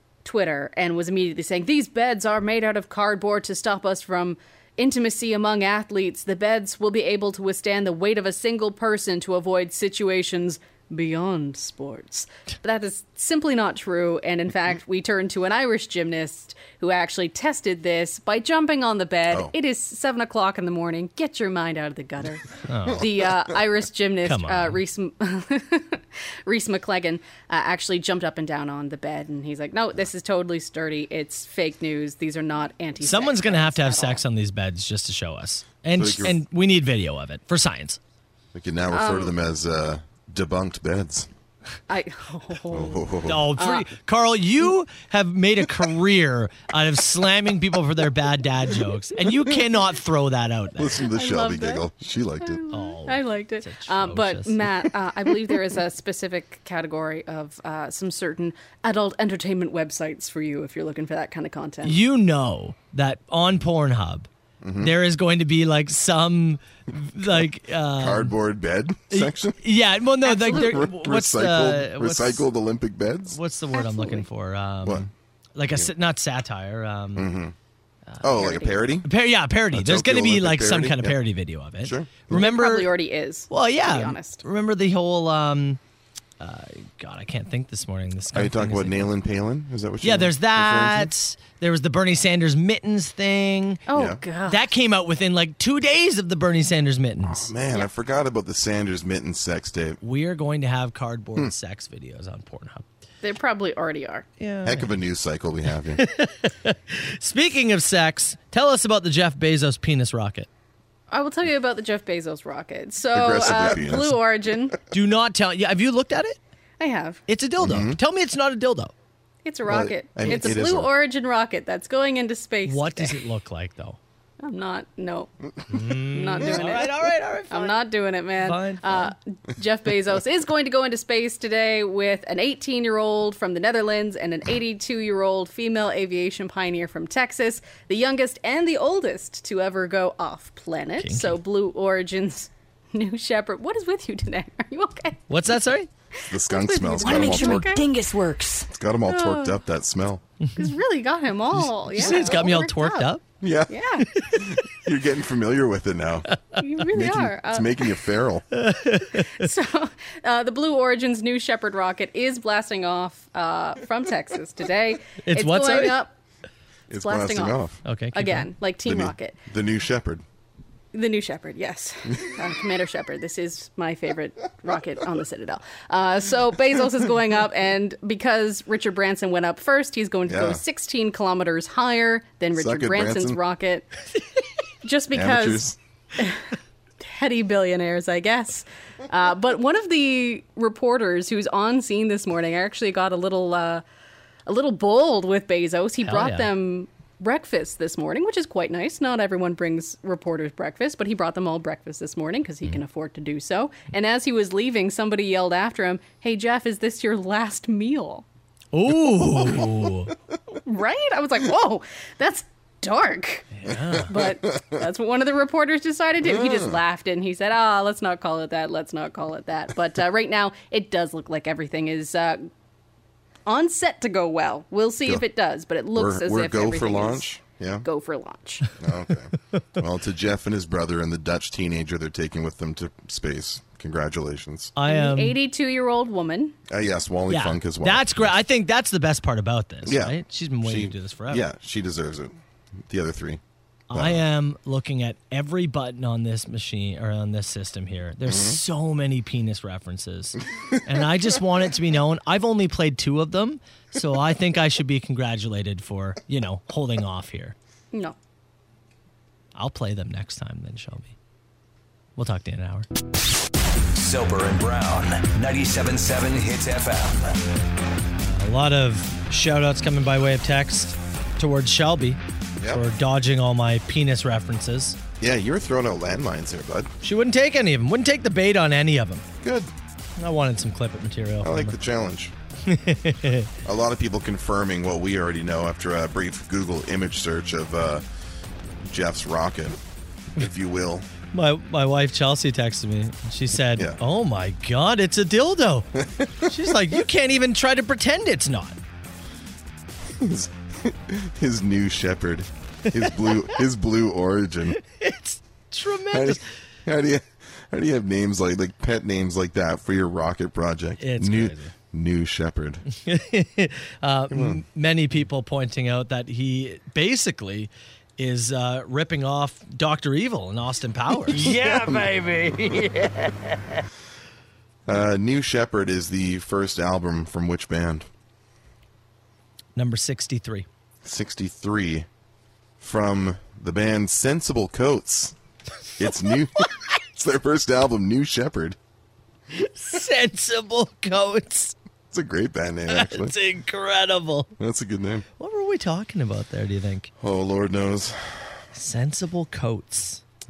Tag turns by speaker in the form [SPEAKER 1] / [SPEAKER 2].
[SPEAKER 1] Twitter and was immediately saying, These beds are made out of cardboard to stop us from intimacy among athletes. The beds will be able to withstand the weight of a single person to avoid situations beyond sports. But that is simply not true. And in fact, we turned to an Irish gymnast who actually tested this by jumping on the bed.
[SPEAKER 2] Oh.
[SPEAKER 1] It is seven o'clock in the morning. Get your mind out of the gutter. The uh, Irish gymnast,
[SPEAKER 3] Oh. Come
[SPEAKER 1] uh,
[SPEAKER 3] on.
[SPEAKER 1] Reese. Reese McClegan uh, actually jumped up and down on the bed, and he's like, "No, this is totally sturdy. It's fake news. These are not anti."
[SPEAKER 3] Someone's going to have to have sex on these beds just to show us. And
[SPEAKER 2] So they can-
[SPEAKER 3] and we need video of it for science.
[SPEAKER 2] We can now refer
[SPEAKER 1] Oh.
[SPEAKER 2] to them as uh, debunked beds.
[SPEAKER 1] I,
[SPEAKER 3] Oh, free. Carl, you have made a career out of slamming people for their bad dad jokes, and you cannot throw that out there.
[SPEAKER 2] Listen to the
[SPEAKER 1] I
[SPEAKER 2] Shelby
[SPEAKER 1] love that.
[SPEAKER 2] giggle. She liked it.
[SPEAKER 3] Oh.
[SPEAKER 1] I liked it. Uh, but
[SPEAKER 3] atrocious.
[SPEAKER 1] Matt, uh, I believe there is a specific category of uh, some certain adult entertainment websites for you if you're looking for that kind of content.
[SPEAKER 3] You know that on Pornhub, there is going to be like some, like, uh,
[SPEAKER 2] Cardboard bed section.
[SPEAKER 3] yeah, well, no, like, there,
[SPEAKER 2] Re-
[SPEAKER 3] what's
[SPEAKER 2] recycled
[SPEAKER 3] the what's,
[SPEAKER 2] recycled Olympic beds.
[SPEAKER 3] What's the word I'm looking for? Um,
[SPEAKER 2] What?
[SPEAKER 3] Like a sa- not satire. Um,
[SPEAKER 2] oh, like a parody.
[SPEAKER 3] Par- yeah, parody.
[SPEAKER 2] A
[SPEAKER 3] There's
[SPEAKER 2] Tokyo
[SPEAKER 3] going to be
[SPEAKER 2] Olympic
[SPEAKER 3] like some
[SPEAKER 2] parody?
[SPEAKER 3] kind of
[SPEAKER 2] Yeah.
[SPEAKER 3] parody video of it.
[SPEAKER 2] Sure.
[SPEAKER 3] Remember?
[SPEAKER 1] Probably already is.
[SPEAKER 3] well, yeah.
[SPEAKER 1] To be honest.
[SPEAKER 3] Remember the whole. Um, uh, God, I can't think this morning. This.
[SPEAKER 2] Are
[SPEAKER 3] kind
[SPEAKER 2] you
[SPEAKER 3] of thing
[SPEAKER 2] talking
[SPEAKER 3] is
[SPEAKER 2] about
[SPEAKER 3] like-
[SPEAKER 2] Nayland Palin? Is that what?
[SPEAKER 3] Yeah,
[SPEAKER 2] you're
[SPEAKER 3] there's
[SPEAKER 2] referring to?
[SPEAKER 3] that. There was the Bernie Sanders mittens thing.
[SPEAKER 1] Oh
[SPEAKER 2] Yeah.
[SPEAKER 1] god.
[SPEAKER 3] That came out within like two days of the Bernie Sanders mittens.
[SPEAKER 2] Man, I forgot about the Sanders mitten sex tape.
[SPEAKER 3] We are going to have cardboard
[SPEAKER 2] Hmm.
[SPEAKER 3] sex videos on Pornhub.
[SPEAKER 1] They probably already are.
[SPEAKER 2] Heck of a news cycle we have here.
[SPEAKER 3] Speaking of sex, tell us about the Jeff Bezos penis rocket.
[SPEAKER 1] I will tell you about the Jeff Bezos rocket. So,
[SPEAKER 2] Aggressively
[SPEAKER 1] uh,
[SPEAKER 2] penis.
[SPEAKER 1] Blue Origin,
[SPEAKER 3] Do not tell. Yeah, have you looked at it?
[SPEAKER 1] I have.
[SPEAKER 3] It's a dildo.
[SPEAKER 2] Mm-hmm.
[SPEAKER 3] Tell me it's not a dildo.
[SPEAKER 1] It's a
[SPEAKER 2] Well,
[SPEAKER 1] rocket.
[SPEAKER 2] I mean,
[SPEAKER 1] it's a
[SPEAKER 2] it is
[SPEAKER 1] Blue
[SPEAKER 2] a-
[SPEAKER 1] Origin rocket that's going into space.
[SPEAKER 3] What
[SPEAKER 1] today.
[SPEAKER 3] does it look like though?
[SPEAKER 1] I'm not. No, I'm not doing
[SPEAKER 3] All
[SPEAKER 1] it.
[SPEAKER 3] right, all right, all right.
[SPEAKER 1] I'm not doing it, man.
[SPEAKER 3] Mm. Fine,
[SPEAKER 1] Uh, Jeff Bezos is going to go into space today with an 18 year old from the Netherlands and an 82 year old female aviation pioneer from Texas, the youngest and the oldest to ever go off planet.
[SPEAKER 3] Kinky.
[SPEAKER 1] So, Blue Origin's new shepherd. What is with you today? Are you okay?
[SPEAKER 3] What's that? Sorry.
[SPEAKER 2] The skunk smells got
[SPEAKER 4] Gotta
[SPEAKER 2] them all
[SPEAKER 4] make sure my
[SPEAKER 2] torqued.
[SPEAKER 4] dingus works.
[SPEAKER 2] It's got 'em all torqued
[SPEAKER 1] Oh.
[SPEAKER 2] up. That smell.
[SPEAKER 1] It's really got him all.
[SPEAKER 3] You
[SPEAKER 1] Oh, yeah,
[SPEAKER 3] say it's got me all
[SPEAKER 1] worked
[SPEAKER 3] twerked up.
[SPEAKER 2] Yeah,
[SPEAKER 1] Yeah,
[SPEAKER 2] you're getting familiar with it now.
[SPEAKER 1] you really
[SPEAKER 2] Making-
[SPEAKER 1] are. Uh,
[SPEAKER 2] it's making you feral.
[SPEAKER 1] So, uh, the Blue Origin's new Shepard rocket is blasting off uh, from Texas today.
[SPEAKER 3] It's what,
[SPEAKER 1] going
[SPEAKER 3] sorry?
[SPEAKER 1] up
[SPEAKER 2] It's
[SPEAKER 1] blasting
[SPEAKER 2] blasting
[SPEAKER 1] off.
[SPEAKER 2] off.
[SPEAKER 3] Okay. keep
[SPEAKER 1] again, like Team
[SPEAKER 2] new,
[SPEAKER 1] Rocket,
[SPEAKER 2] The new shepherd.
[SPEAKER 1] the new Shepard. Yes, uh, Commander Shepard. This is my favorite rocket on the Citadel. Uh, so Bezos is going up, and because Richard Branson went up first, he's going to go
[SPEAKER 2] Yeah.
[SPEAKER 1] 16 kilometers higher than Richard
[SPEAKER 2] it,
[SPEAKER 1] Branson's
[SPEAKER 2] Branson.
[SPEAKER 1] rocket. Just because
[SPEAKER 2] Amateurs.
[SPEAKER 1] petty billionaires, I guess. Uh, but one of the reporters who's on scene this morning actually got a little uh, a little bold with Bezos. He brought
[SPEAKER 3] yeah.
[SPEAKER 1] them breakfast this morning, which is quite nice. Not everyone brings reporters breakfast, but he brought them all breakfast this morning because he can afford to do so. And as he was leaving, somebody yelled after him, "Hey Jeff, is this your last meal?"
[SPEAKER 3] going. Ooh.
[SPEAKER 1] Right? I was like, "Whoa, that's." Dark, but that's what one of the reporters decided to do. He just laughed and he said, "Ah, let's not call it that. Let's not call it that." But uh, right now, it does look like everything is uh, on set to go well. We'll see if it does, but it looks
[SPEAKER 2] We're,
[SPEAKER 1] as
[SPEAKER 2] we're
[SPEAKER 1] if
[SPEAKER 2] go for
[SPEAKER 1] everything is
[SPEAKER 2] launch. Yeah.
[SPEAKER 1] Go for launch.
[SPEAKER 2] Okay. well, to Jeff and his brother and the Dutch teenager they're taking with them to space. Congratulations.
[SPEAKER 3] I am.
[SPEAKER 1] Eighty-two-year-old woman.
[SPEAKER 2] Uh, yes, Wally
[SPEAKER 3] Yeah,
[SPEAKER 2] Funk as well.
[SPEAKER 3] that's great. I think that's the best part about this.
[SPEAKER 2] Yeah.
[SPEAKER 3] Right? She's been waiting
[SPEAKER 2] She-
[SPEAKER 3] to do this forever.
[SPEAKER 2] Yeah, she deserves it. The other three.
[SPEAKER 3] I am looking at every button on this machine or on this system here. There's
[SPEAKER 2] Mm-hmm.
[SPEAKER 3] so many penis references. and I just want it to be known. I've only played two of them. So I think I should be congratulated for, you know, holding off here.
[SPEAKER 1] No.
[SPEAKER 3] I'll play them next time then, Shelby. We'll talk to you in an hour.
[SPEAKER 5] Soper and Brown, 97.7 Hits FM.
[SPEAKER 3] A lot of shout outs coming by way of text towards Shelby
[SPEAKER 2] Yep.
[SPEAKER 3] for dodging all my penis references.
[SPEAKER 2] Yeah, you were throwing out landmines there, bud.
[SPEAKER 3] She wouldn't take any of them, wouldn't take the bait on any of them.
[SPEAKER 2] Good.
[SPEAKER 3] I wanted some clip it material.
[SPEAKER 2] I
[SPEAKER 3] from
[SPEAKER 2] like
[SPEAKER 3] her.
[SPEAKER 2] the challenge. a lot of people confirming what we already know after a brief Google image search of uh, Jeff's rocket, if you will.
[SPEAKER 3] My my wife Chelsea texted me. and She said,
[SPEAKER 2] Yeah.
[SPEAKER 3] "Oh my god, it's a dildo." She's like, "You can't even try to pretend it's not."
[SPEAKER 2] His, his new shepherd, his blue, his blue origin.
[SPEAKER 3] It's
[SPEAKER 2] How do,
[SPEAKER 3] tremendous.
[SPEAKER 2] how do you how do you have names like like pet names like that for your rocket project?
[SPEAKER 3] It's
[SPEAKER 2] new
[SPEAKER 3] crazy.
[SPEAKER 2] new shepherd.
[SPEAKER 3] Uh, M- many people pointing out that he basically is uh, ripping off Doctor Evil and Austin Powers.
[SPEAKER 4] Yeah, baby.
[SPEAKER 2] Uh, new shepherd is the first album from which band?
[SPEAKER 3] Number sixty-three.
[SPEAKER 2] 63 from the band Sensible Coats. It's new. it's their first album, New Shepherd.
[SPEAKER 3] Sensible goats.
[SPEAKER 2] It's a great band name, actually.
[SPEAKER 3] It's incredible.
[SPEAKER 2] That's a good name.
[SPEAKER 3] What were we talking about there? Do you think
[SPEAKER 2] Oh, Lord knows.
[SPEAKER 3] sensible coats?